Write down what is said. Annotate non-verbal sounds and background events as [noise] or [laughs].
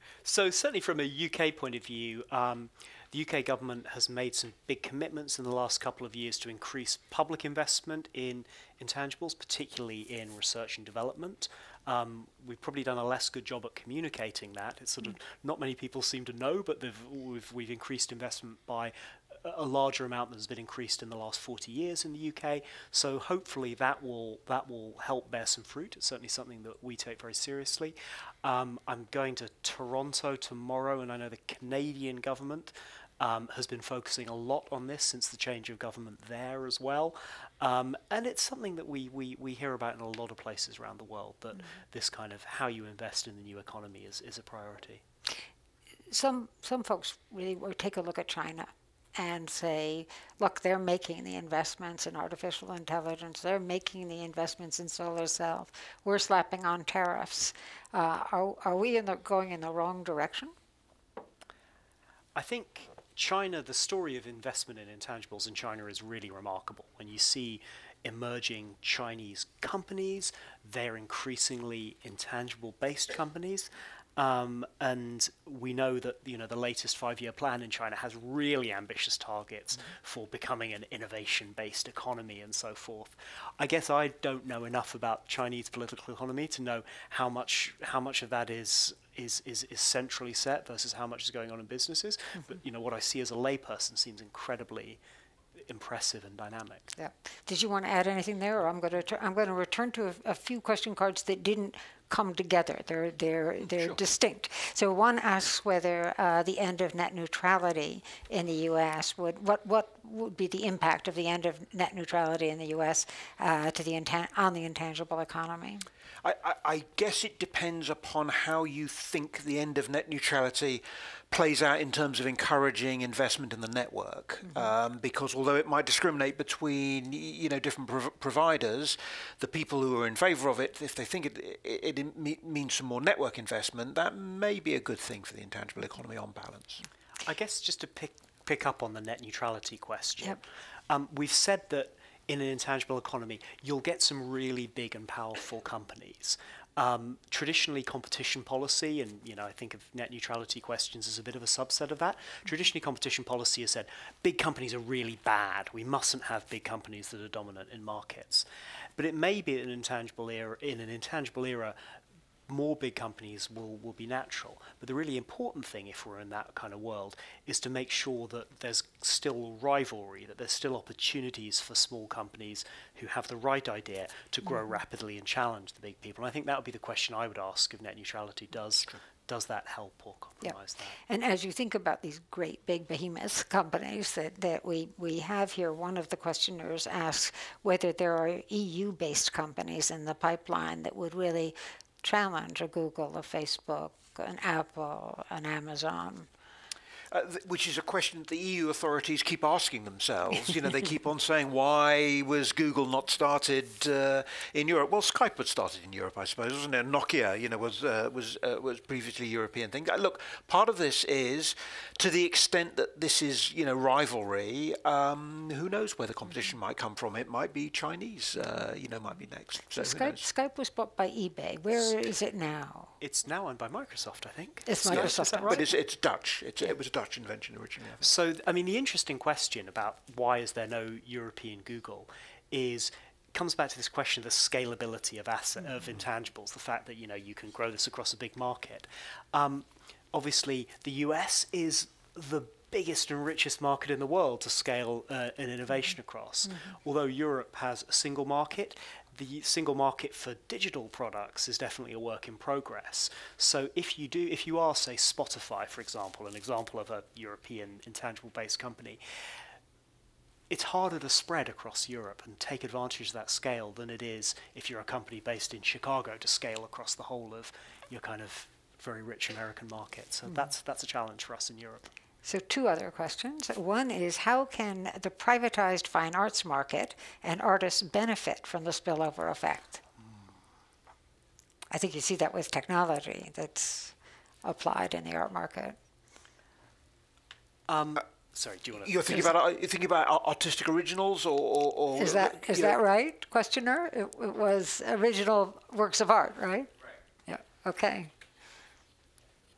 so, certainly from a UK point of view, um, the UK government has made some big commitments in the last couple of years to increase public investment in intangibles, particularly in research and development. Um, we've probably done a less good job at communicating that. It's sort of mm. not many people seem to know, but we've, we've increased investment by a larger amount that has been increased in the last 40 years in the UK. So hopefully that will that will help bear some fruit. It's certainly something that we take very seriously. Um, I'm going to Toronto tomorrow, and I know the Canadian government. Um, has been focusing a lot on this since the change of government there as well. Um, and it's something that we, we, we hear about in a lot of places around the world that mm. this kind of how you invest in the new economy is, is a priority. Some, some folks really take a look at China and say, look, they're making the investments in artificial intelligence, they're making the investments in solar cells, we're slapping on tariffs. Uh, are, are we in the, going in the wrong direction? I think China, the story of investment in intangibles in China is really remarkable. When you see emerging Chinese companies, they're increasingly intangible based companies. Um, and we know that you know the latest five-year plan in China has really ambitious targets mm-hmm. for becoming an innovation-based economy and so forth. I guess I don't know enough about Chinese political economy to know how much how much of that is is is, is centrally set versus how much is going on in businesses. Mm-hmm. But you know what I see as a layperson seems incredibly impressive and dynamic. Yeah. Did you want to add anything there, or I'm going to I'm going to return to a, a few question cards that didn't come together. They're they're they're sure. distinct. So one asks whether uh, the end of net neutrality in the U.S. would what what would be the impact of the end of net neutrality in the U.S. Uh, to the intan- on the intangible economy. I, I, I guess it depends upon how you think the end of net neutrality plays out in terms of encouraging investment in the network. Mm-hmm. Um, because although it might discriminate between you know different prov- providers, the people who are in favour of it, if they think it, it, it means some more network investment, that may be a good thing for the intangible economy on balance. I guess just to pick pick up on the net neutrality question, yep. um, we've said that in an intangible economy, you'll get some really big and powerful companies. Um, traditionally, competition policy, and you know, I think of net neutrality questions as a bit of a subset of that. Traditionally, competition policy has said big companies are really bad. We mustn't have big companies that are dominant in markets. But it may be in an intangible era, in an intangible era, more big companies will, will be natural. But the really important thing, if we're in that kind of world, is to make sure that there's still rivalry, that there's still opportunities for small companies who have the right idea to grow mm-hmm. rapidly and challenge the big people. And I think that would be the question I would ask if net neutrality does. Does that help or compromise yep. that? And as you think about these great big behemoth [laughs] companies that, that we, we have here, one of the questioners asks whether there are EU based companies in the pipeline that would really challenge a Google, a Facebook, an Apple, an Amazon? Uh, th- which is a question that the EU authorities keep asking themselves. you know, they keep on [laughs] saying, why was Google not started uh, in Europe? Well, Skype was started in Europe, I suppose, wasn't it? Nokia, you know, was uh, was uh, was previously a European thing. Uh, Look, part of this is to the extent that this is, you know, rivalry. Um, who knows where the competition might come from? It might be Chinese. Uh, you know, might be next. So Skype. Skype was bought by eBay. Where is it now? It's now owned by Microsoft, I think. It's Yes, Microsoft, is that right? But it's, it's Dutch. It's, It was a Dutch invention originally. I. So, I mean, the interesting question about why is there no European Google is comes back to this question of the scalability of asset of intangibles, the fact that you know you can grow this across a big market. Um, obviously, the US is the biggest and richest market in the world to scale uh, an innovation across. Although Europe has a single market, the single market for digital products is definitely a work in progress. So if you do, if you are, say, Spotify, for example, an example of a European intangible-based company, it's harder to spread across Europe and take advantage of that scale than it is if you're a company based in Chicago to scale across the whole of your kind of very rich American market. So hmm. that's that's a challenge for us in Europe. So, two other questions. One is how can the privatized fine arts market and artists benefit from the spillover effect? I think you see that with technology that's applied in the art market. Um, sorry, do you want to? You're thinking about you're thinking about artistic originals, or, or, or Is that is you know- that right? Questioner. It, it was original works of art, right? Right. Yeah. Okay.